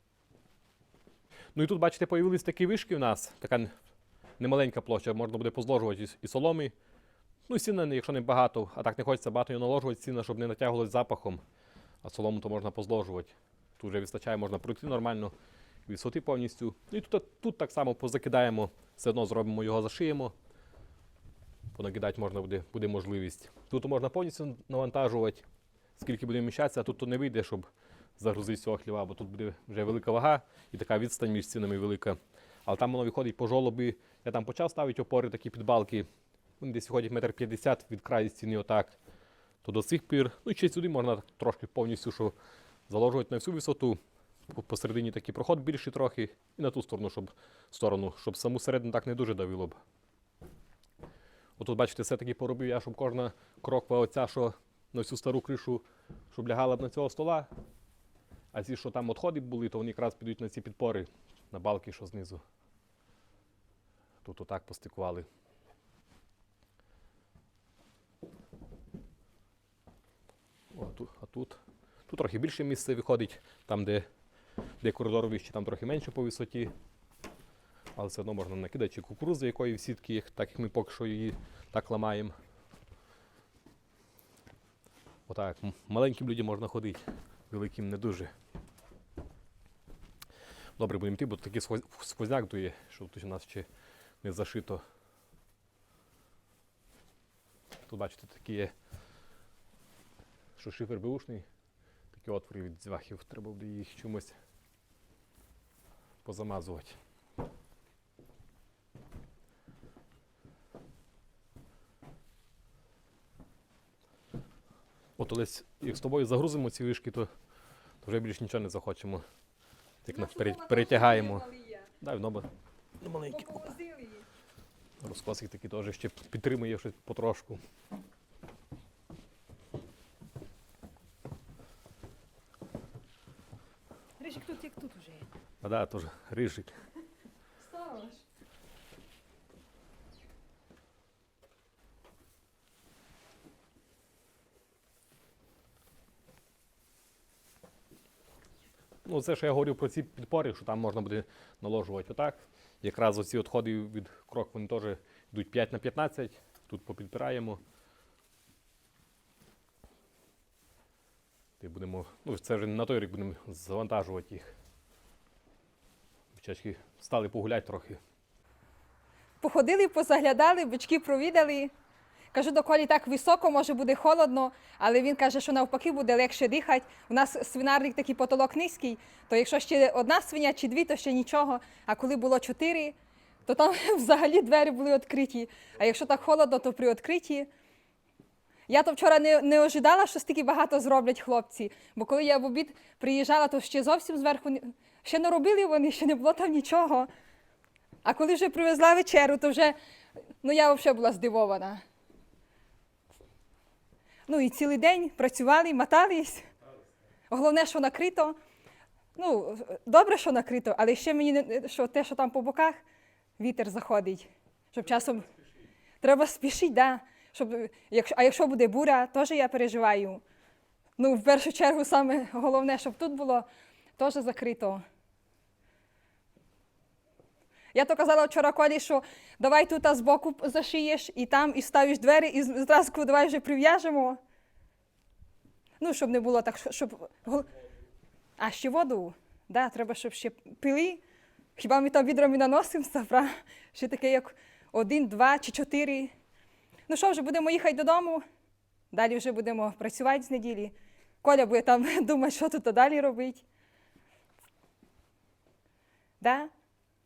Ну і тут, бачите, появились такі вишки в нас, така немаленька площа, можна буде позложувати і- соломи. Ну, і сіна, якщо не багато, а так не хочеться багато його наложувати, сіна, щоб не натягувалось запахом, а солому то можна позложувати. Тут вже вистачає, можна пройти нормально, висоти повністю. Ну і тут, тут так само позакидаємо, все одно зробимо його, зашиємо. Понакидати можна буде, буде можливість. Тут можна повністю навантажувати, скільки буде вміщатися, а тут то не вийде, щоб загрузити цього хліва, бо тут буде вже велика вага і така відстань між стінами велика. Але там воно виходить по жолоби. Я там почав ставити опори, такі підбалки. Вони десь виходять метр п'ятдесят від краю стіни отак. То до цих пір. Ну і ще сюди можна трошки повністю що заложувати на всю висоту. Посередині такий проход більший трохи, і на ту сторону, щоб сторону, щоб саму середину так не дуже давило б. Отут, бачите, все-таки поробив я, щоб кожна кроква оця, що на всю стару кришу, щоб лягала б на цього стола. А ці, що там відходи були, то вони якраз підуть на ці підпори, на балки, що знизу. Тут отак постикували. О, а тут, а тут. Тут трохи більше місце виходить, там, де, де коридор вище, там трохи менше по висоті. Але все одно можна накидати чи кукурудзу, якої в сітки, так як ми поки що її так ламаємо. Отак, маленьким людям можна ходити, великим не дуже. Добре, будемо йти, бо такий сквозняк дує, що тут у нас ще не зашито. Тут, бачите, такі є, що шифер беушний, такі отвори від дзвахів, треба буде їх чимось позамазувати. От Олесь, як з тобою загрузимо ці вишки, то, вже більше нічого не захочемо. Як нас перетягаємо. Дай воно б- ну, маленькі. Опа. Розкосик такий теж ще підтримує щось потрошку. Рижик тут як тут вже. А да, теж рижик. Ставиш. Ну, це що я говорив про ці підпори, що там можна буде наложувати отак. Якраз оці відходи від крок вони теж йдуть 5 на 15. Тут попідпираємо. І будемо, ну, це вже на той рік будемо завантажувати їх. Дівчатки стали погуляти трохи. Походили, позаглядали, бички провідали. Кажу до Колі, так високо, може буде холодно, але він каже, що навпаки буде легше дихати. У нас свинарник такий потолок низький, то якщо ще одна свиня чи дві, то ще нічого. А коли було чотири, то там взагалі двері були відкриті. А якщо так холодно, то при відкритті. Я то вчора не, не ожидала, що стільки багато зроблять хлопці. Бо коли я в обід приїжджала, то ще зовсім зверху ще не робили вони, ще не було там нічого. А коли вже привезла вечерю, то вже ну я взагалі була здивована. Ну і цілий день працювали, мотались. Головне, що накрито. Ну, добре, що накрито, але ще мені що те, що там по боках, вітер заходить. Щоб часом треба спішити, да. Щоб, а якщо буде буря, теж я переживаю. Ну, в першу чергу, саме головне, щоб тут було теж закрито. Я то казала вчора Колі, що давай тут а, збоку зашиєш і там і ставиш двері, і з- зразу давай вже прив'яжемо. Ну, щоб не було так, щоб. А ще воду. Да, треба, щоб ще пили. Хіба ми там відрами наносимося, правда? Ще таке, як один, два чи чотири. Ну що, вже будемо їхати додому. Далі вже будемо працювати з неділі. Коля буде там думати, що тут далі робити. Да?